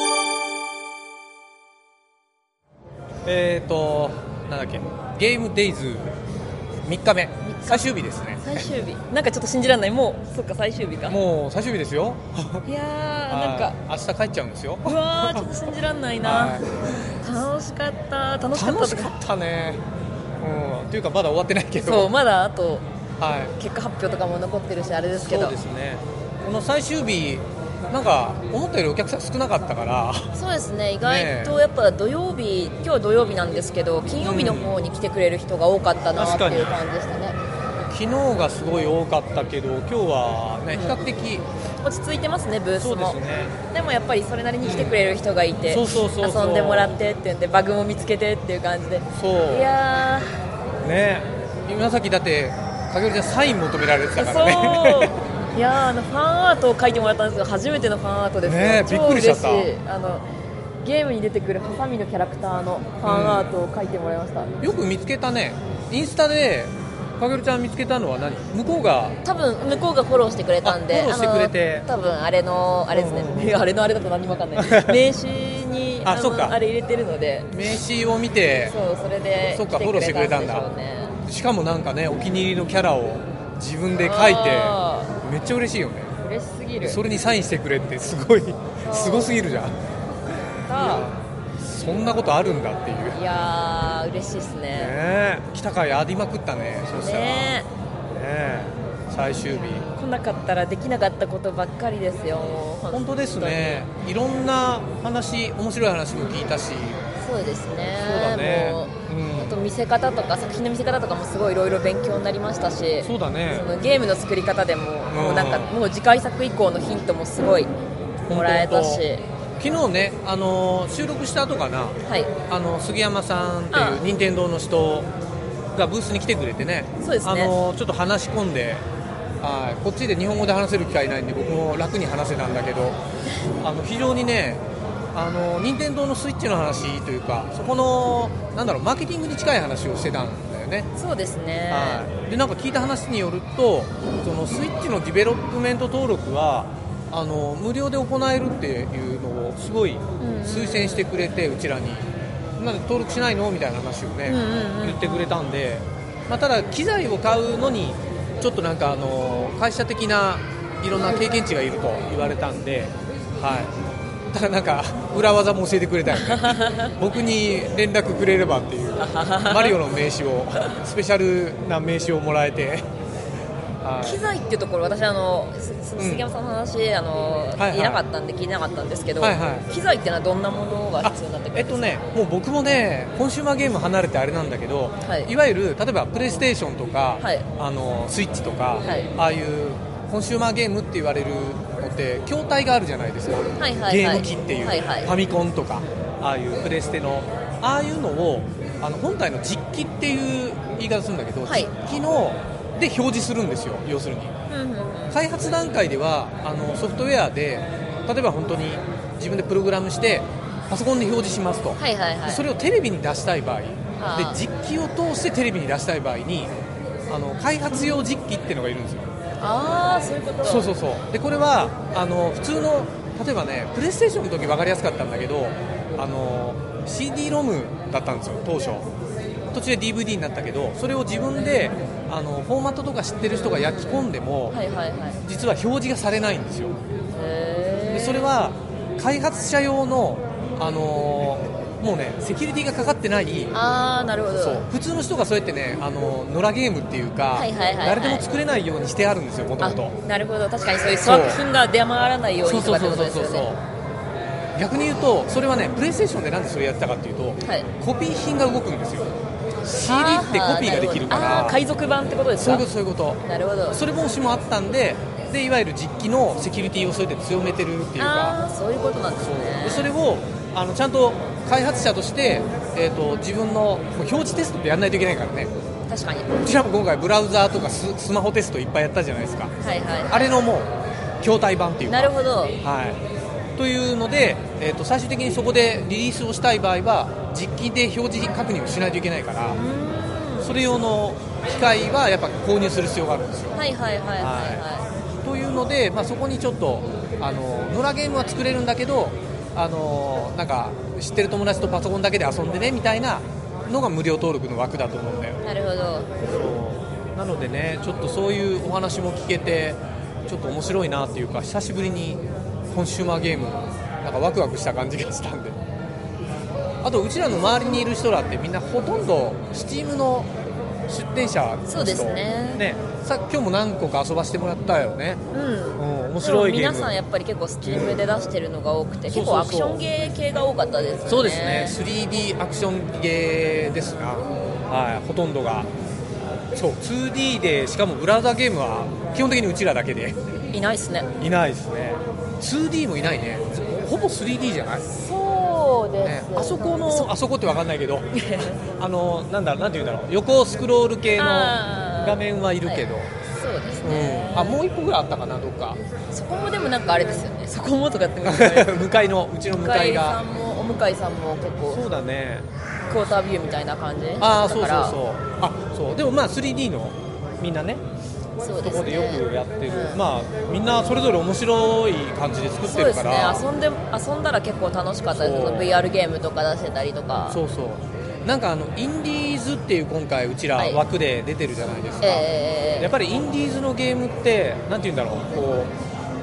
えっ、ー、と、なんだっけ、ゲームデイズ3日目、最終日ですね。最終日なんかちょっと信じられないもうそっか最終日かもう最終日で すよ。いやーなんかあー明日帰っちゃうんですよ。うわーちょっと信じられないはない楽しかった楽しかった楽としかかったね。うん、っていうかまだ終わってないけど。そうまだあとはい。結果発表とかも残ってるしあれですけそどうですね。この最終日なんか思ったよりお客さん少なかったから。 そうですね意ね外えとやっぱ土曜日、今日は土曜日なんですけど金曜日の方に来てくれる人が多かったなっていう感じでしたね昨日がすごい多かったけど、今日はね比較的落ち着いてますねブースそうでもすね。でもやっぱりそれなりに来てくれる人がいてそうそうそうそう遊んでもらってっていうんでバグも見つけてっていう感じでそういやね。今さっきだってかげるちゃんサイン求められてーたからそね。ういやーあのファンアートを描いてもらったんですけど初めてのファンアートですよねえびっくりしちゃった超嬉しいあのゲームに出てくるハサミのキャラクターのファンアートを描いてもらいました、よく見つけたね。インスタでかげるちゃん見つけたのは何？向こうが多分向こうがフォローしてくれたんであフォローしてくれてあの多分あれのあれですね、うんうん あれのあれだと何もわか んない名刺にあのそうかあれ入れてるので名刺を見てそうそれでそっか来てくれたんでしフォょローしてうねしかもなんかねお気に入りのキャラを自分で書いてあめっちゃ嬉しいよねー嬉しすぎるそれにサインしてくれってすごいすごすぎるじゃんがそんなことあるんだっていうねいやー嬉しいですねえ北海ありまくったねそしたらねねえ最終日来なかったらできなかったことばっかりですよもう本当ですねいろんな話面白い話も聞いたしそうですねそうだねもうんうあと見せ方とか作品の見せ方とかもすごいいろいろ勉強になりましたしそうだねそのゲームの作り方でももうなんかうんもう次回作以降のヒントもすごいもらえたし昨日ねあの収録した後かなはいあの杉山さんってあいあう任天堂の人がブースに来てくれてねそうですねあのちょっと話し込んではいこっちで日本語で話せる機会ないんで僕も楽に話せたんだけどあの非常にねあの任天堂のスイッチの話というかそこのなんだろうマーケティングに近い話をしてたんだよねそうですねはい、でなんか聞いた話によるとそのスイッチのディベロップメント登録はあの無料で行えるっていうのをすごい推薦してくれて、うちらになんで登録しないのみたいな話をね、うんうんうん言ってくれたんで、まあ、ただ機材を買うのにちょっとなんかあの会社的ないろんな経験値がいると言われたんで、はい、ただなんか裏技も教えてくれたよね僕に連絡くれればって いうマリオの名刺をスペシャルな名刺をもらえて、は機い材っていうところ私あのすすん杉山さんの話、あのいはいいなかったんで聞いてなかったんですけど、はいは機材っていうのはどんなものが必要になってくるえっんでとすか、ね、もう僕もね、コンシューマーゲーム離れてあれなんだけど、はいいわゆる例えばプレイステーションとか、はいあのスイッチとか、はいああいうコンシューマーゲームって言われるのって、筐体があるじゃないですか、はいはいはいゲーム機っていう、はいはいファミコンとか、ああいうプレステの、ああいうのをあの本体の実機っていう言い方するんだけど、はい実機ので表示するんですよ、要するに。うんうんうん開発段階ではあのソフトウェアで例えば本当に自分でプログラムしてパソコンで表示しますと、はいはいはいそれをテレビに出したい場合であー実機を通してテレビに出したい場合にあの開発用実機っていうのがいるんですよああそういうことそうそうそうでこれはあの普通の例えばねプレイステーションの時分かりやすかったんだけどあの CD ロムだったんですよ当初途中で DVD になったけどそれを自分であのフォーマットとか知ってる人が焼き込んでも、はいはいはい実は表示がされないんですよへでーそれは開発者用の、あのーもうねセキュリティがかかってないああなるほどそう普通の人がそうやってね、あのー野良ゲームっていうか、はいはいはいはい誰でも作れないようにしてあるんですよもとあもとなるほど確かにそういう作品が出回らないようそうにとそかうってそうことそうですそうよね逆に言うとそれはねプレイステーションでなんでそれやってたかっていうと、はいコピー品が動くんですよ CD あってコピーができるあかーら海賊版ってことですそういかうことそういうことなるほどそれ防止もあったんででいわゆる実機のセキュリティをそうやって強めてるっていうあかあそういうことなんですねでそれをあのちゃんと開発者として、えー、と自分のもう表示テストってやらないといけないからね確かにうちらも今回ブラウザーとかススマホテストいっぱいやったじゃないですかはいはいあれのもう筐体版っていうかなるほどはい、というので、えー、と最終的にそこでリリースをしたい場合は実機で表示確認をしないといけないからそれ用の機械はやっぱ購入する必要があるんですよはいはいはいはいはというので、まあ、そこにちょっとあの野良ゲームは作れるんだけどあのなんか知ってる友達とパソコンだけで遊んでねみたいなのが無料登録の枠だと思うんだよいなるほどそうなのでねちょっとそういうお話も聞けてちょっと面白いなっていうか久しぶりにコンシューマーゲームなんかワクワクした感じがしたんであとうちらの周りにいる人らってみんなほとんど STEAM の出店者の人そうですねねさ今日も何個か遊ばせてもらったよね、うんうん、面白いゲでームも皆さんやっぱり結構スチームで出してるのが多くてそ結うそうそう構アクションゲー系が多かったですねそうですね 3D アクションゲーですが、はい、ほとんどがそう 2D でしかもブラウザーゲームは基本的にうちらだけでいないですねいないですね 2D もいないねほぼ 3D じゃない、ね、そうです、あそこのあそこって分かんないけどあのなんだなんて言うんだろう横スクロール系のあー画面はいるけど、そうですうね、ん、あもう一個ぐらいあったかなどっ かそこもでもなんかあれですよねそこもとかって向向かいのうちの向かかいいさがんもお向井さんも結構そうだねクォータービューみたいな感じああだそうかそうらそうあそうでもまあ 3D のみんなねそうとですこでよねくやってる、うんまあみんなそれぞれ面白い感じで作っそてうでるすかねら遊んで遊んだら結構楽しかったですそう VR ゲームとか出してたりとかそうそうなんかあのインディーズっていう今回うちらはい枠で出てるじゃないですか、えやえっぱりインディーズのゲームってなんて言うんだろうこ